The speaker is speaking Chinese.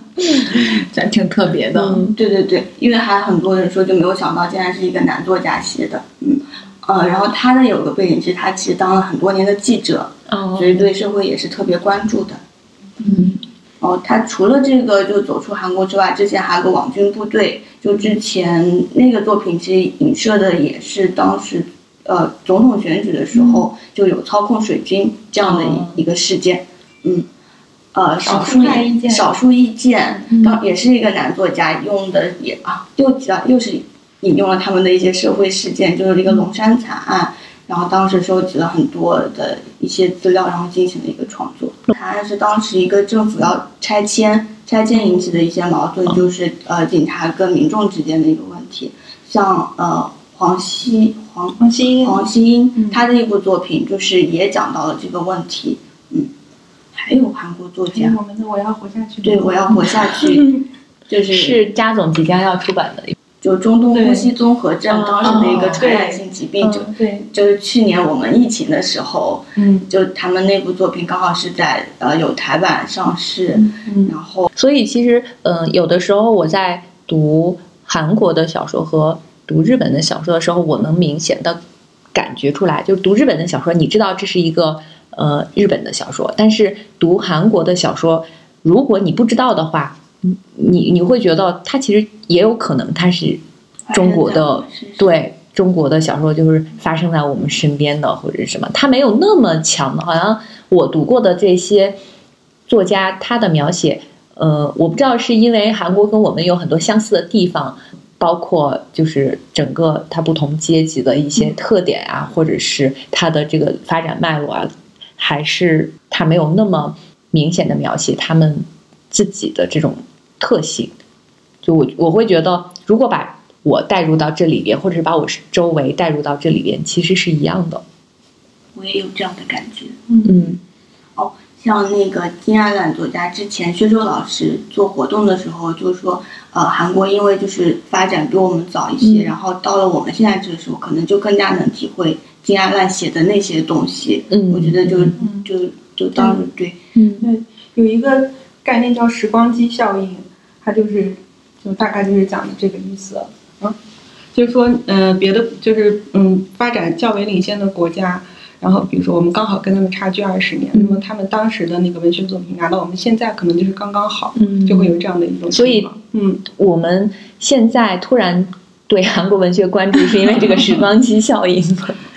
这挺特别的。嗯对对对，因为还很多人说就没有想到，竟然是一个男作家写的，嗯，呃，然后他的有个背景是，他其实当了很多年的记者，哦。所以对社会也是特别关注的。嗯。哦，他除了这个就走出韩国之外，之前还有个网军部队，就之前那个作品其实影射的也是当时呃总统选举的时候就有操控水军这样的哦。一一个事件，嗯。呃，少少数少数意见，嗯当也是一个男作家用的也啊，又提到又是引用了他们的一些社会事件，就是一个龙山惨案，然后当时收集了很多的一些资料，然后进行了一个创作。惨案是当时一个政府要拆迁，拆迁引起的一些矛盾，就是呃警察跟民众之间的一个问题。像呃黄西黄黄西英黄西英嗯他的一部作品就是也讲到了这个问题，嗯，还有韩国作家，我们的我要活下去，对我要活下去，就是是加总即将要出版的。就中东呼吸综合症当时的一个哦传染性疾病，就嗯对，就是去年我们疫情的时候，嗯。就他们那部作品刚好是在呃有台版上市，嗯然后所以其实，嗯、有的时候我在读韩国的小说和读日本的小说的时候，我能明显的感觉出来，就是读日本的小说，你知道这是一个呃日本的小说，但是读韩国的小说，如果你不知道的话，嗯你你会觉得它其实也有可能它是中国的对中国的小说就是发生在我们身边的或者什么，它没有那么强的。好像我读过的这些作家，他的描写，呃，我不知道是因为韩国跟我们有很多相似的地方，包括就是整个它不同阶级的一些特点啊，或者是它的这个发展脉络啊，还是他没有那么明显的描写他们自己的这种特性。就我我会觉得，如果把我带入到这里边，或者是把我周围带入到这里边，其实是一样的。我也有这样的感觉。嗯哦，像那个金爱兰作家之前薛周老师做活动的时候就说，呃，韩国因为就是发展比我们早一些，嗯然后到了我们现在这个时候，可能就更加能体会金爱烂写的那些东西。嗯，我觉得就就就当时对，嗯。有一个概念叫时光机效应，它就是就大概就是讲的这个意思。啊，就是说，呃，别的就是嗯，发展较为领先的国家，然后比如说我们刚好跟他们差距二十年，嗯。那么他们当时的那个文学作品拿到我们现在可能就是刚刚好，嗯。就会有这样的一种所以嗯，我们现在突然对韩国文学关注，是因为这个时光机效应？